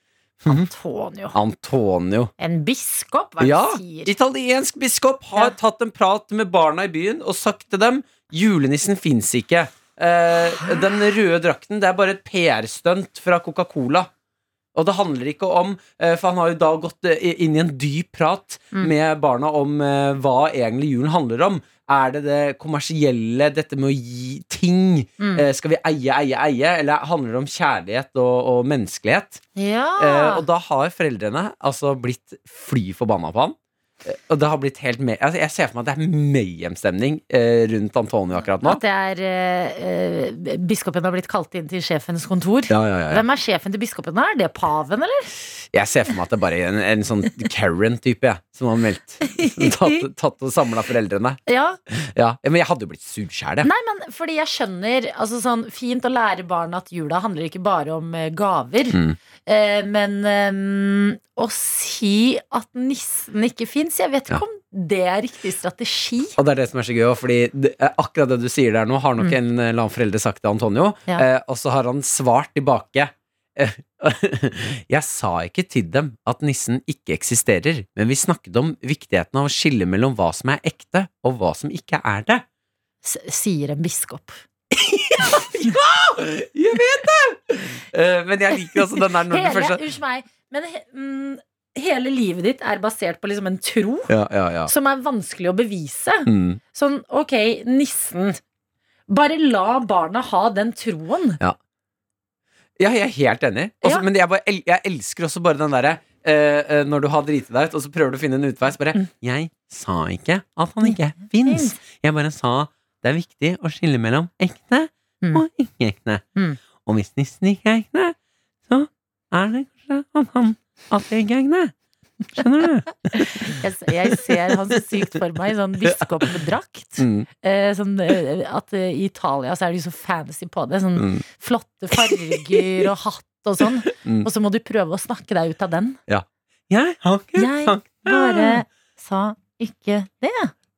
Tonio. Antonio. En biskop, hva er det Ja, du sier? italiensk biskop har Ja. tatt en prat med barna i byen og sagt til dem julenissen fins ikke. Eh, den røde drakten det er bare et PR-stunt fra Coca-Cola. Og det handler ikke om eh, For han har jo da gått eh, inn i en dyp prat Mm. med barna om eh, hva egentlig julen handler om. Er det det kommersielle, dette med å gi ting? Mm. Eh, skal vi eie, eie, eie? Eller handler det om kjærlighet og, og menneskelighet? Ja. Eh, og da har foreldrene altså blitt fly forbanna på han. Eh, Og det har blitt helt me altså, Jeg ser for meg at det er mayhem-stemning eh, rundt Antonio akkurat nå. At det er eh, eh, Biskopen har blitt kalt inn til sjefens kontor. Ja, ja, ja, ja. Hvem er sjefen til biskopen? da? Er det paven, eller? Jeg ser for meg at det er bare er en, en sånn Karen-type jeg, som har meldt. Tatt, tatt og samla foreldrene. Ja, Ja. ja, Men jeg hadde jo blitt sur sjæl, jeg. Nei, men fordi jeg skjønner altså sånn, Fint å lære barna at jula handler ikke bare om eh, gaver Mm. eh, Men ehm, å si at nissen ikke finnes Jeg vet Ja. ikke om det er riktig strategi Og det er det som er så gøy også, Fordi det, eh, akkurat det du sier der nå, har nok Mm. en eh, eller annen forelder sagt til Antonio. Ja. Eh, og så har han svart tilbake. Eh, Jeg sa ikke til dem at nissen ikke eksisterer, men vi snakket om viktigheten av å skille mellom hva som er ekte, og hva som ikke er det. s- Sier en biskop Jeg vet det! Eh, Men jeg liker altså den der når Hele, du først unnskyld meg Men he, mm, hele livet ditt er basert på liksom en tro Ja, ja, ja. Som er vanskelig å bevise Mm. Sånn, ok, nissen Bare la barna ha den troen. Ja, jeg er helt enig. Også, Ja. Men jeg, bare, el- jeg elsker også bare den derre eh, eh, når du har driti deg ut, og så prøver du å finne en utvei. Så bare Mm. Jeg sa ikke at han ikke fins. Jeg bare sa det er viktig å skille mellom ekte Mm. og ikke-ekte. Mm. Og hvis nissen ikke er ekte, så er det kanskje at han at det ikke er ekte. Skjønner du? Jeg, s- jeg ser han så sykt for meg i sånn biskopdrakt. Mm, Eh, sånn, eh, at eh, I Italia så er de så fancy på det. Sånn mm, flotte farger og hatt og sånn. mm. Og så må du prøve å snakke deg ut av den. Jeg har ikke Jeg sagt det. Bare sa ikke det.